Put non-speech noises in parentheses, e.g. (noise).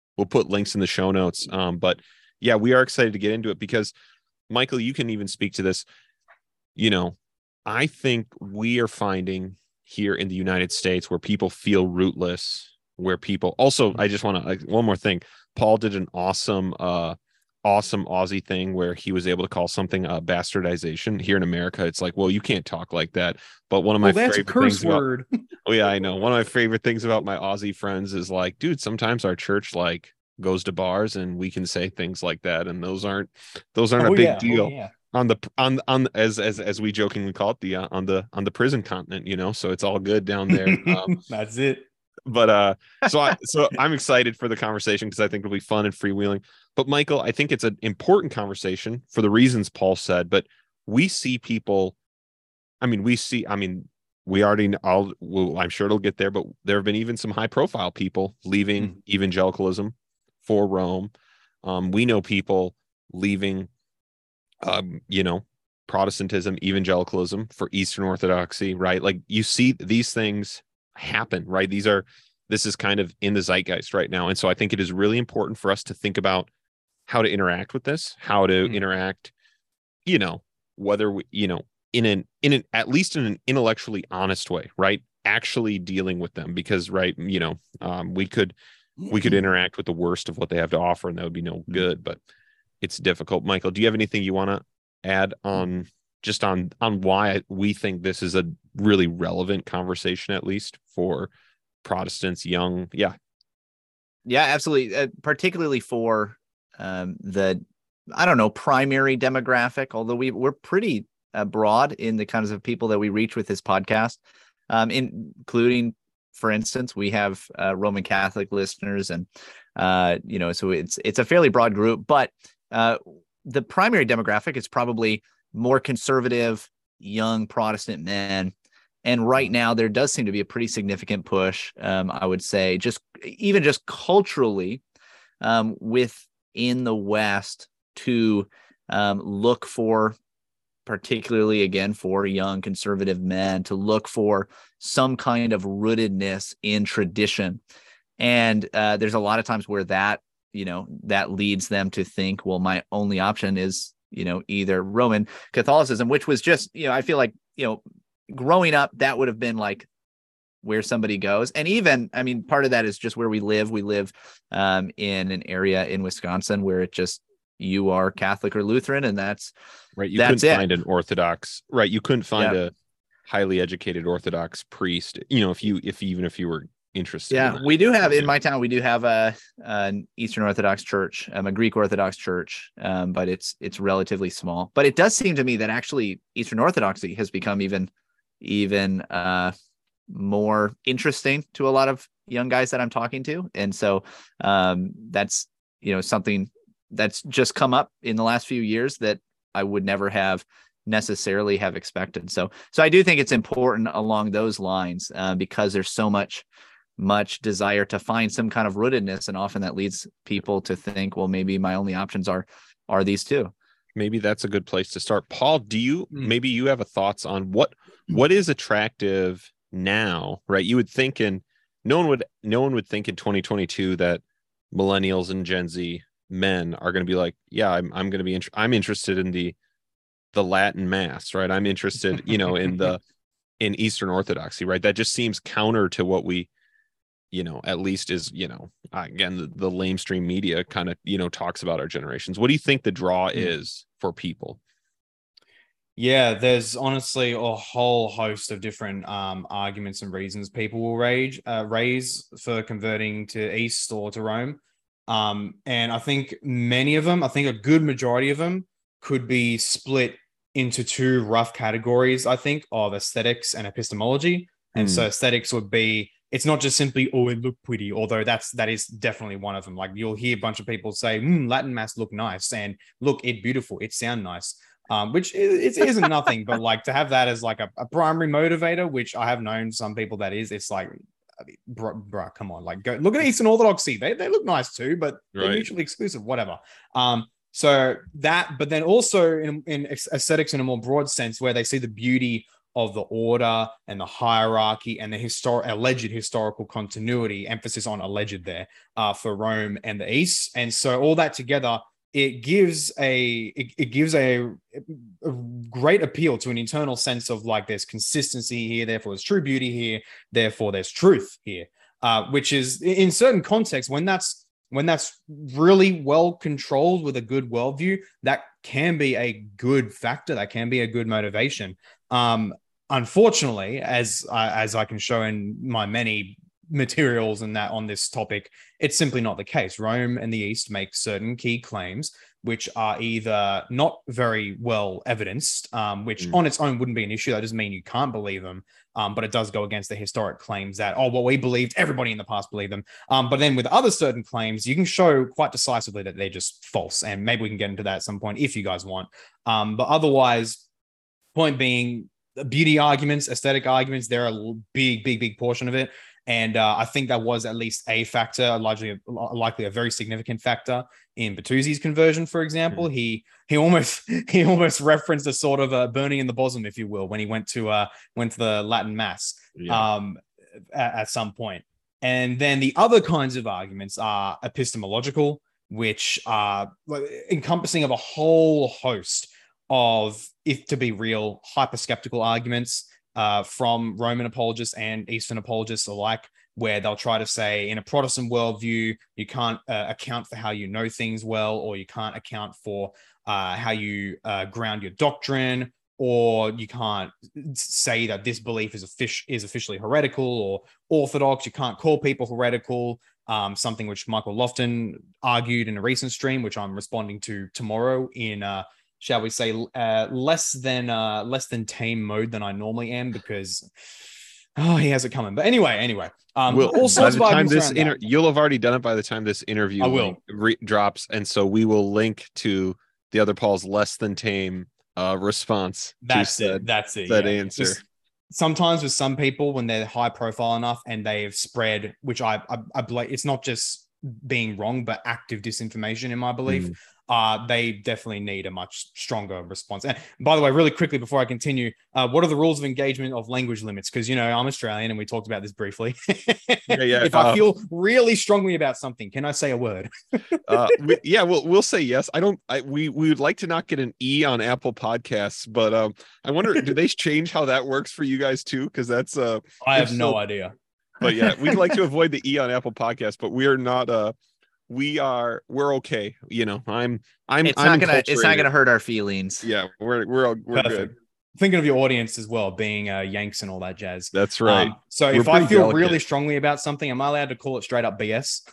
we'll put links in the show notes. Um, but yeah, we are excited to get into it because Michael, you can even speak to this. You know, I think we are finding here in the United States where people feel rootless, where people also, I just want to, like, one more thing. Paul did an awesome, uh, awesome Aussie thing where he was able to call something a bastardization. Here in America, it's like, well, you can't talk like that. But one of my well, favorite things word. About, (laughs) (laughs) oh yeah, I know. One of my favorite things about my Aussie friends is like, dude, sometimes our church like goes to bars and we can say things like that, and those aren't those aren't oh, a big yeah. Oh, deal. Oh, yeah on the on on as as as we jokingly call it the uh, on the on the prison continent you know so it's all good down there (laughs) um, that's it but uh (laughs) so i so i'm excited for the conversation because i think it'll be fun and freewheeling but michael i think it's an important conversation for the reasons paul said but we see people i mean we see i mean we already i'll well, i'm sure it'll get there but there have been even some high profile people leaving mm-hmm. evangelicalism for rome um we know people leaving um, you know, Protestantism, evangelicalism for Eastern Orthodoxy, right? Like you see these things happen, right? These are this is kind of in the zeitgeist right now. And so I think it is really important for us to think about how to interact with this, how to mm-hmm. interact, you know, whether we, you know, in an in an at least in an intellectually honest way, right? Actually dealing with them because right, you know, um, we could we could mm-hmm. interact with the worst of what they have to offer and that would be no mm-hmm. good. But it's difficult. Michael, do you have anything you want to add on just on on why we think this is a really relevant conversation, at least for Protestants, young. Yeah. Yeah, absolutely. Uh, particularly for um, the, I don't know, primary demographic, although we, we're pretty uh, broad in the kinds of people that we reach with this podcast, um, including, for instance, we have uh, Roman Catholic listeners, and uh, you know, so it's it's a fairly broad group. But uh, the primary demographic is probably more conservative, young Protestant men. And right now, there does seem to be a pretty significant push. Um, I would say, just even just culturally, um, within the West, to um, look for particularly again for young conservative men to look for some kind of rootedness in tradition and uh, there's a lot of times where that you know that leads them to think well my only option is you know either roman catholicism which was just you know i feel like you know growing up that would have been like where somebody goes and even i mean part of that is just where we live we live um, in an area in wisconsin where it just you are Catholic or Lutheran, and that's right. You that's couldn't it. find an Orthodox, right? You couldn't find Yeah. a highly educated Orthodox priest. You know, if you if even if you were interested. yeah. We do have in my town we do have a an Eastern Orthodox church, um, a Greek Orthodox church, um, but it's it's relatively small. But it does seem to me that actually Eastern Orthodoxy has become even even uh, more interesting to a lot of young guys that I'm talking to, and so um, that's you know something that's just come up in the last few years that I would never have necessarily have expected. So so I do think it's important along those lines uh, because there's so much much desire to find some kind of rootedness and often that leads people to think well maybe my only options are are these two maybe that's a good place to start. Paul, do you Hmm. maybe you have a thoughts on what what is attractive now, right? You would think in no one would no one would think in 2022 that millennials and Gen Z men are going to be like, yeah, I'm I'm going to be int- I'm interested in the the Latin mass, right? I'm interested, you know, in the (laughs) in Eastern Orthodoxy, right? That just seems counter to what we you know at least is you know uh, again the, the lamestream media kind of you know talks about our generations what do you think the draw Hmm. is for people Yeah, there's honestly a whole host of different um, arguments and reasons people will rage, uh, raise for converting to East or to Rome. Um, and I think many of them, I think a good majority of them could be split into two rough categories, I think, of aesthetics and epistemology. And so aesthetics would be it's not just simply oh it looked pretty, although that's that is definitely one of them. Like you'll hear a bunch of people say, mm, Latin mass look nice and look it beautiful, it sound nice um, which is, it isn't nothing, but like to have that as like a, a primary motivator, which I have known some people that is, it's like, I mean, bro, bro, come on, like go look at Eastern Orthodoxy. They, they look nice too, but they're mutually exclusive, whatever. Um, so that, but then also in, in aesthetics in a more broad sense, where they see the beauty of the order and the hierarchy and the historic alleged historical continuity, emphasis on alleged there, uh, for Rome and the East. And so all that together it gives a it, it gives a, a great appeal to an internal sense of like there's consistency here therefore there's true beauty here therefore there's truth here uh, which is in certain contexts when that's when that's really well controlled with a good worldview that can be a good factor that can be a good motivation um unfortunately as I as i can show in my many materials and that on this topic it's simply not the case. Rome and the East make certain key claims which are either not very well evidenced, um, which Mm. on its own wouldn't be an issue. That doesn't mean you can't believe them, um, but it does go against the historic claims that, oh, well, we believed, everybody in the past believed them. Um, but then with other certain claims, you can show quite decisively that they're just false. And maybe we can get into that at some point if you guys want. Um, but otherwise, point being, beauty arguments, aesthetic arguments, they're a big, big, big portion of it. And uh, I think that was at least a factor, largely likely a very significant factor in Bertuzzi's conversion, for example. He he almost (laughs) he almost referenced a sort of a burning in the bosom, if you will, when he went to uh went to the Latin Mass yeah. um at, at some point. And then the other kinds of arguments are epistemological, which are encompassing of a whole host of, if to be real, hyper-skeptical arguments uh, from Roman apologists and Eastern apologists alike, where they'll try to say, in a Protestant worldview, you can't uh, account for how you know things well, or you can't account for uh, how you uh, ground your doctrine, or you can't say that this belief is, offic- is officially heretical or orthodox. You can't call people heretical. Um, something which Michael Lofton argued in a recent stream, which I'm responding to tomorrow in, uh, shall we say, uh, less than uh, less than tame mode than I normally am because oh, he has it coming. But anyway, anyway, um, We'll, all by the time this inter- you'll have already done it by the time this interview I will. re- drops, and so we will link to the other Paul's less than tame uh, response. That's said- it. That's it. that yeah. answer. Just sometimes with some people, when they're high profile enough and they've spread, which I I, I believe it's not just being wrong, but active disinformation in my belief. Mm. Uh, they definitely need a much stronger response. And by the way, really quickly before I continue, uh, what are the rules of engagement of language limits? Because you know I'm Australian, and we talked about this briefly. yeah, (laughs) if I uh, feel really strongly about something, can I say a word? (laughs) uh, we, yeah, we'll we'll say yes. I don't. I we we would like to not get an E on Apple Podcasts, but um, I wonder do they (laughs) change how that works for you guys too? Because that's uh, I If have no so- idea. but yeah, we'd like to avoid the E on Apple Podcasts, but we are not uh, we are we're okay. You know, I'm I'm it's I'm not gonna it's not gonna hurt our feelings. Yeah, we're we're all- we're Perfect. good. Thinking of your audience as well, being uh, Yanks and all that jazz. That's right. Um, so We're if I feel delicate. really strongly about something, am I allowed to call it straight up BS?